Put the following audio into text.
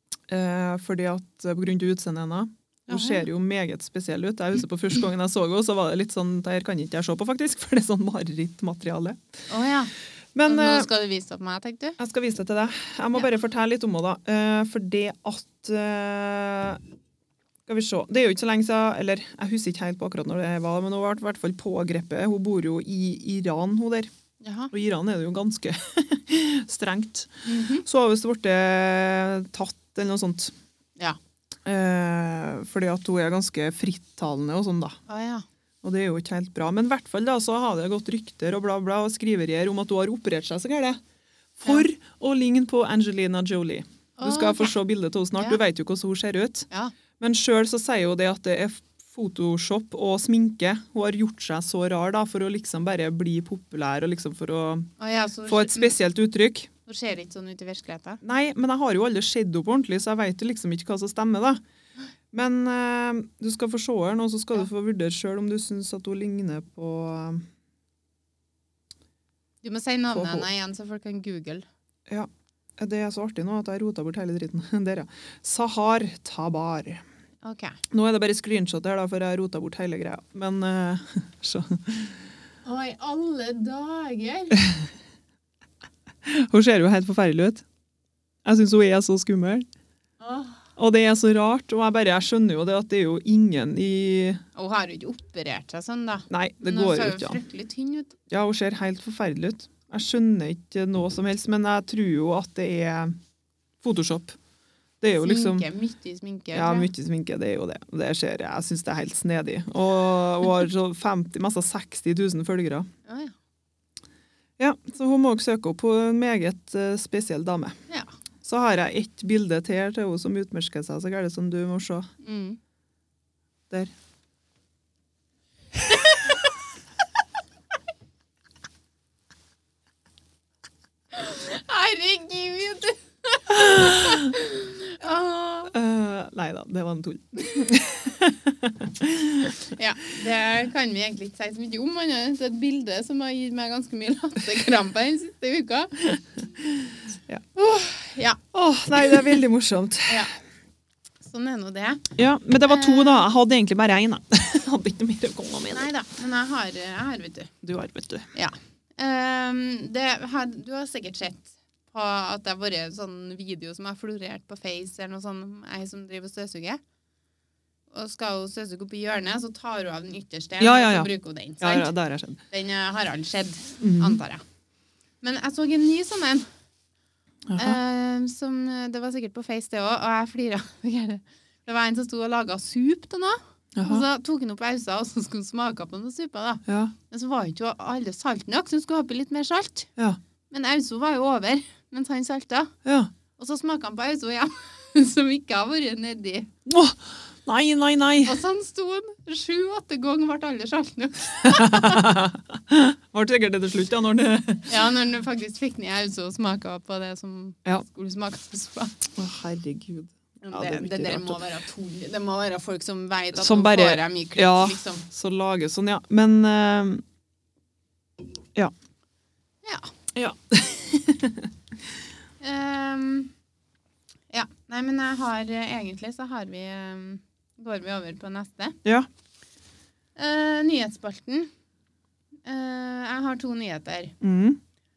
Eh, fordi at eh, på grunn til utseendet hennes. Hun Jaha. ser jo meget spesiell ut. Jeg husker på Første gangen jeg så henne, så var det litt sånn det her kan ikke jeg se på, faktisk. For det er sånn marerittmateriale. Å ja. Men nå eh, skal du vise det på meg, tenkte du? jeg skal vise det til deg. Jeg må Ja. bare fortelle litt om henne, da. Eh, for det at eh, Skal vi se. Det er jo ikke så lenge siden Eller jeg husker ikke helt på akkurat når det var, men hun ble i hvert fall pågrepet. Hun bor jo i Iran, hun der. Jaha. Og i Iran er det jo ganske strengt. Mhm. Så har hun visst blitt tatt eller noe sånt. Ja. Eh, fordi at hun er ganske frittalende og sånn, da. Å ja. Og det er jo ikke helt bra. Men i hvert fall da, så har det gått rykter og bla, bla, og skriverier om at hun har operert seg så gærent. For å ligne på Angelina Jolie. Du skal få Ok. se bildet av henne snart. Ja. Du vet jo hvordan hun ser ut. Ja. Men sjøl så sier hun det at det er Photoshop og sminke. Hun har gjort seg så rar da, for å liksom bare bli populær og liksom for å Å ja, så få et spesielt uttrykk. Hun ser ikke sånn ut i virkeligheten. Nei, men jeg har jo aldri sett henne på ordentlig, så jeg vet jo liksom ikke hva som stemmer. da. Men eh, du skal få se henne, og så skal Ja. du få vurdere sjøl om du syns at hun ligner på Du må si navnet Få- hennes igjen, så folk kan google. eh, Det er så artig nå at jeg rota bort hele dritten. Der, ja. Sahar Tabar. Ok. Nå er det bare screenshot her, da, for jeg rota bort hele greia. Men eh, så. Å, i alle dager! Hun ser jo helt forferdelig ut. Jeg syns hun er så skummel. Åh. Og det er så rart. Og jeg bare, jeg skjønner jo det at det er jo ingen i Og Hun har jo ikke operert seg sånn, da. Nei, det Men går hun jo ser ikke an. fryktelig tynn ut. Ja, hun ser helt forferdelig ut. Jeg skjønner ikke noe som helst, men jeg tror jo at det er Photoshop. Det er jo liksom Sminke, mye sminke. ja, tror jeg. mye sminke, det er jo det. Det skjer, Jeg syns det er helt snedig. Og hun har så 50, mest av 60 000 følgere. Å, ja. Ja, så hun må også søke opp. Hun er en meget eh, spesiell dame. Ja. Så har jeg ett bilde til her til henne som utmerker seg så gærent som du må se. Mm. Der. Herregud! Åh. Eh, nei da, det var en tull. Ja, det kan vi egentlig ikke si så mye om, annet enn at det er et bilde som har gitt meg ganske mye latterkrampe den siste uka. Ja. Åh, ja, Åh, nei, det er veldig morsomt. ja. Sånn er nå det. Ja, Men det var to, da. Jeg hadde egentlig bare én. da. Jeg hadde ikke noe mer å komme med. Nei da, men jeg har, jeg har vet du. Du har, vet du. Ja. Ehm, det har, du har sikkert sett på at det har vært en sånn video som har florert på Face, eller noe sånt, om ei som driver og støvsuger. Og skal hun støvsuge oppi hjørnet, så tar hun av den ytterste, Ja, ja, ja. og så bruker hun den. Ja, sant? ja, Mhm. det har jeg skjønt. Den eh, har aldri skjedd, antar jeg. Men jeg så en ny sånn en. eh, som, eh, det var sikkert på Face, det òg, og jeg flira. Det var en som sto og laga sup til noe. Og så tok han opp pausa, og så skulle han smake på noen suppa. da. Ja, Men så var jo ikke alle salt nok, så hun skulle ha på litt mer salt. ja, Men Auso var jo over mens han salta. ja. Og så smaka han på Auso igjen, som ikke har vært nedi. Åh, nei, nei, nei. Og sånn sto han sju-åtte ganger, ble alle salt nok. Var det sikkert det til slutt, ja. Når det... Ja, når han faktisk fikk ned Auso og smaka på det som Ja. skulle smake på suppa. Å, herregud. Det, Ja, det er det, mye der rart, må være tull. Det må være folk som vet at Som nå bare- får jeg mye klipp, Ja. liksom. Så lages sånn, ja. Men eh, ja. Ja. Ja. Ehm, ja. Nei, men jeg har eh, egentlig så har vi eh, Går vi over på neste. Ja. Eh, nyhetsspalten. Eh, jeg har to nyheter. Mm.